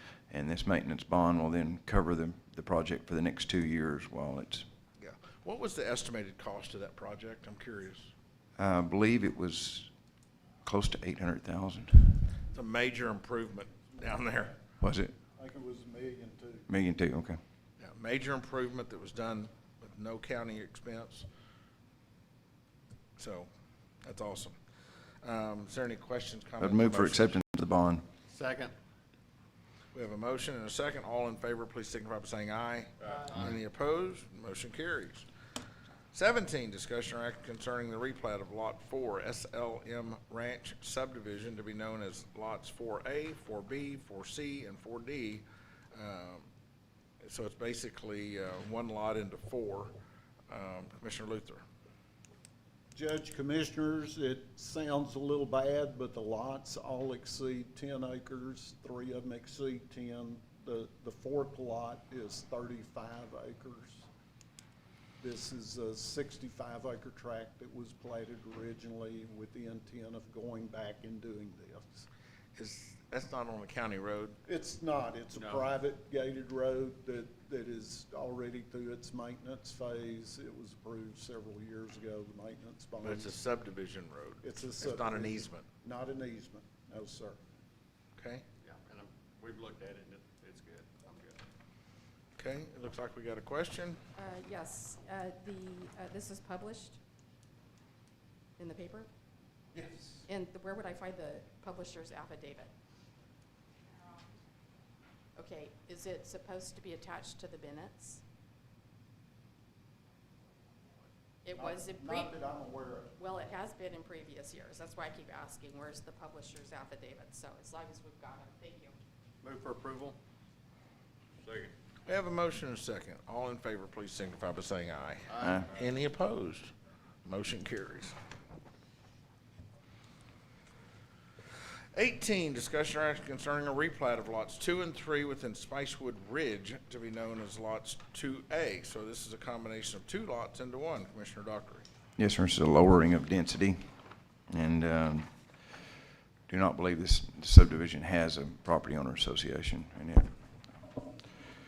And this maintenance bond will then cover the, the project for the next two years while it's, Yeah. What was the estimated cost of that project? I'm curious. I believe it was close to eight hundred thousand. It's a major improvement down there. Was it? I think it was a million too. Million two, okay. Yeah, Major improvement that was done with no county expense. So, that's awesome. Um, is there any questions, comments? I'd move for motions? acceptance of the bond. Second. We have a motion and a second. All in favor, please signify by saying aye. Aye. Any opposed? Motion carries. Seventeen, discussion or act concerning the replat of Lot Four, SLM Ranch subdivision to be known as lots four A, four B, four C, and four D. Um, So it's basically, uh, one lot into four. Um, Commissioner Luther. Judge Commissioners, it sounds a little bad, but the lots all exceed ten acres. Three of them exceed ten. The, the fourth lot is thirty-five acres. This is a sixty-five acre tract that was platted originally with the intent of going back and doing this. Is, that's not on a county road. It's not, it's a private gated road that, that is already through its maintenance phase. It was approved several years ago, the maintenance bond. But it's a subdivision road. It's a It's not an subdivision. easement, Not an easement, no, sir. okay? Yeah, and I'm, we've looked at it, and it- it's good, I'm good. Okay, it looks like we got a question. Uh, Yes, uh, the, uh, this is published in the paper? Yes. And th- where would I find the publisher's affidavit? Okay, is it supposed to be attached to the minutes? It was in pre, Not that I'm aware of. well, it has been in previous years. That's why I keep asking, where's the publisher's affidavit? So as long as we've got it, thank you. Move for approval? Second. We have a motion and a second. All in favor, please signify by saying aye. Aye. Any opposed? Motion carries. Eighteen, discussion or action concerning a replat of lots two and three within Spicewood Ridge to be known as lots two A. So this is a combination of two lots into one, Commissioner Dockery. Yes, sir, it's a lowering of density, and um, do not believe this subdivision has a property owner association in it.